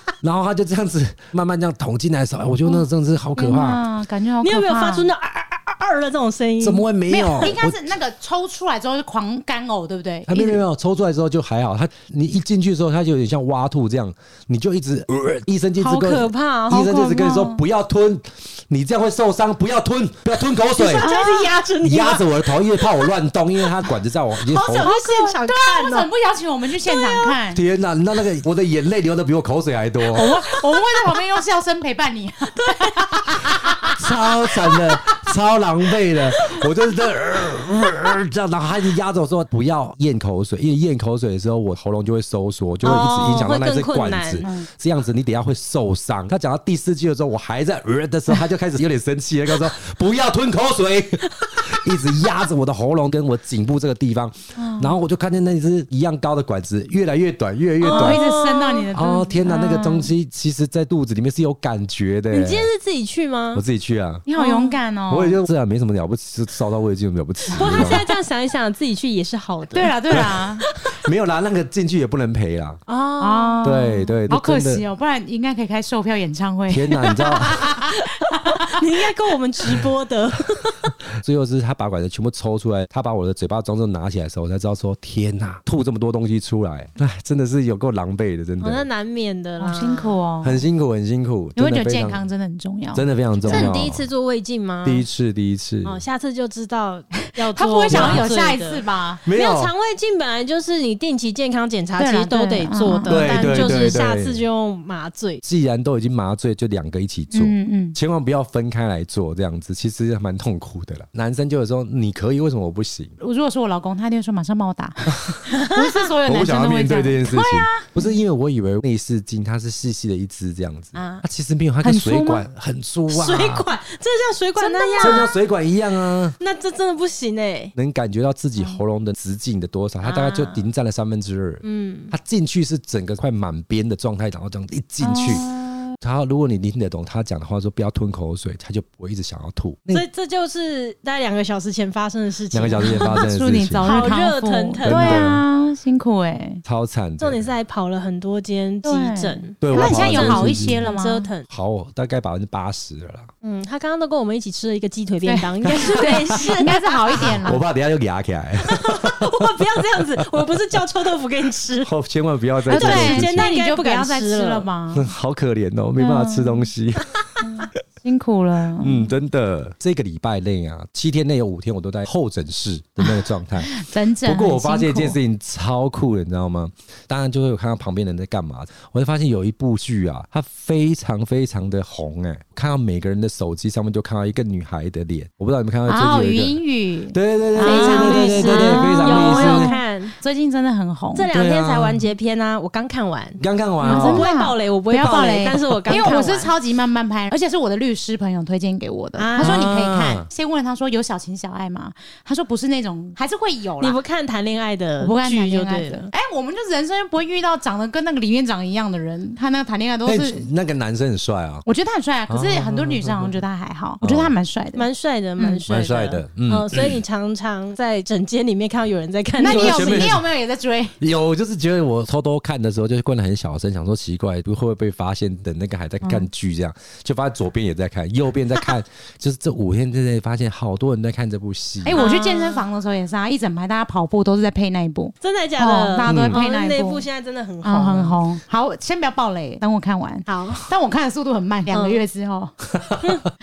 然后他就这样子慢慢这样捅进来的时候，哎我觉得那个真的是好可天怕。哪，感觉好可怕。你有没有发出那啊啊啊啊啊的这种声音？怎么会没没有？有，应该哎我是那个抽出来之后就狂干呕，对不对？啊，没有没有没有，抽出来之后就还好。他你一进去的时候，他就有点像挖兔这样，你就一直，呃医生就一直好跟可怕、哦！医生就一直跟你说好可怕哦不要吞，你这样会受伤，不要吞，不要吞口 水，这样子压着你吗，压着我的头，因为怕我乱动，因为他管子在我已经好喉想去现场对啊，为看什么哦、不邀请我们去现场看？天哪，那那个我的眼泪流的比我口水还多，我们我们会在旁边用笑声陪伴你。超惨的，超狼狈的。我就是在、呃呃呃这样，然后他一直压着我说不要咽口水，因为咽口水的时候我喉咙就会收缩，就会一直影响到哦会那只更困管难子。这样子你等一下会受伤。他讲到第四句的时候，我还在呃的时候，他就开始有点生气了，跟我说不要吞口水，一直压着我的喉咙跟我颈部这个地方。然后我就看见那只一样高的管子越来越短，越来越我短一。直伸到你的肚子哦天哪，那个东西其实，在肚子里面是有感觉的。你今天是自己去吗我？自己去啊，你好勇敢哦！我也就这样，没什么了不起，就烧到胃镜了不起。 不过他现在这样想一想，自己去也是好的对啦对 啦，没有啦，那个进去也不能赔啦。哦。哦，对对，好可真的惜哦，不然应该可以开售票演唱会。天哪，你知道， 你应该跟我们直播 的，最后是他把管子全部抽出来，他把我的嘴巴装着拿起来的时候，我才知道说，天哪，吐这么多东西出来，哎，真的是有够狼狈的，真哦，那的，难免的啦，好辛苦。哦！很辛苦，很辛苦。你会真觉得的非健常康真的很重要。真的非常重这要。是你第一次，做胃镜吗？第一次，第一次，哦，下次就知道 要他做不会想要有麻醉下一的次吧？没没有有肠胃镜本来就是你定期健康检查，对啦其实都得做的对，啦但对就对对是下次就用麻醉。既然都已经麻醉，就两个一起做。嗯嗯，千万不要分开来做，这样子其实蛮痛苦的啦。男生就有时候你可以，为什么我不行？我如果说我老公，他一定会说马上帮我 打。不是所有我男不生想要都会啊面这对这样，哦件事情。不是因为我以为内视镜它是细细的一支这样子，它、啊其实没有，它跟很粗水吗管很粗啊，水管，这像水管那就样，像水管一样啊。那这真的不行哎、能感觉到自己喉咙的直径的多嗯少，它大概就已经占了三分之二。嗯，它进去是整个快满边的状态，然后这样一进去，哦它如果你听得懂他讲的话，说不要吞口水，它就不会一直想要吐。那所以这就是大概两个小时前发生的事嗯情。两个小时前发生的祝事你情，早好日康热复腾腾对啊，辛苦哎。 超惨的。重点是还跑了很多间急诊，对，那我你现在有跑到好一这里些了吗？折腾。好，大概百分之八十了啦。嗯，他刚刚都跟我们一起吃了一个鸡腿便当，应该是没事。 应该是好一点了我。怕等一下就牙起来，我不要这样子，我不是叫臭豆腐给你吃。哦千万不要再啊做对这种事简情。单那你就不要再吃了 吧，好可怜哦，没办法吃东西。辛苦了。嗯，真的，这个礼拜内啊，七天内有五天我都在候诊室的那个状态。整整。不过我发现一件事情，情超酷的，你知道吗？当然就会有看到旁边人在干嘛，我就发现有一部剧啊，它非常非常的红哎、看到每个人的手机上面就看到一个女孩的脸，我不知道你们看到哦，呃最语近有一个。音语，对对对非对常对对律对师 对对，非有常律我有师。看，最近真的很红。啊这两对天啊才完结篇啊，我刚看完。刚看完真的哦我不，会爆雷，我不会嗯要爆爆雷，雷，但是 我刚因为看我完是超级慢慢拍，而且是我的律师朋友推荐给我的。啊他说你可以看啊，先问他说有小情小爱吗？他说不是那种，还是会有你啦。不看谈恋爱的我不看剧谈就恋爱对的了，。哎，我们就人生不会遇到长得跟那个里面长一样的人，他那个谈恋爱都哎但是。那个男生很帅啊，我觉得他很帅，可是很多女啊生好像觉得他还好，我觉得他蛮帅的。蛮帅的，蛮帅蛮帅的嗯哦所以你常常在整间里面看到有人在看，那你有前面你有没有也在追？有，我就是觉得我偷偷看的时候，就是关的很小声，想说奇怪，会不会被发现？等那个还在看剧，这样、就发现左边也在看，右边在看，就是这五天之内发现好多人在看这部戏。哎，我去健身房的时候也是啊，一整排大家跑步都是在配那一部， 真的假哦的？大家都嗯会配哦那那一部部。现在真的很红，啊，很红。好，先不要爆雷，等我看完。 好，但我看的速度很慢，两个月之后。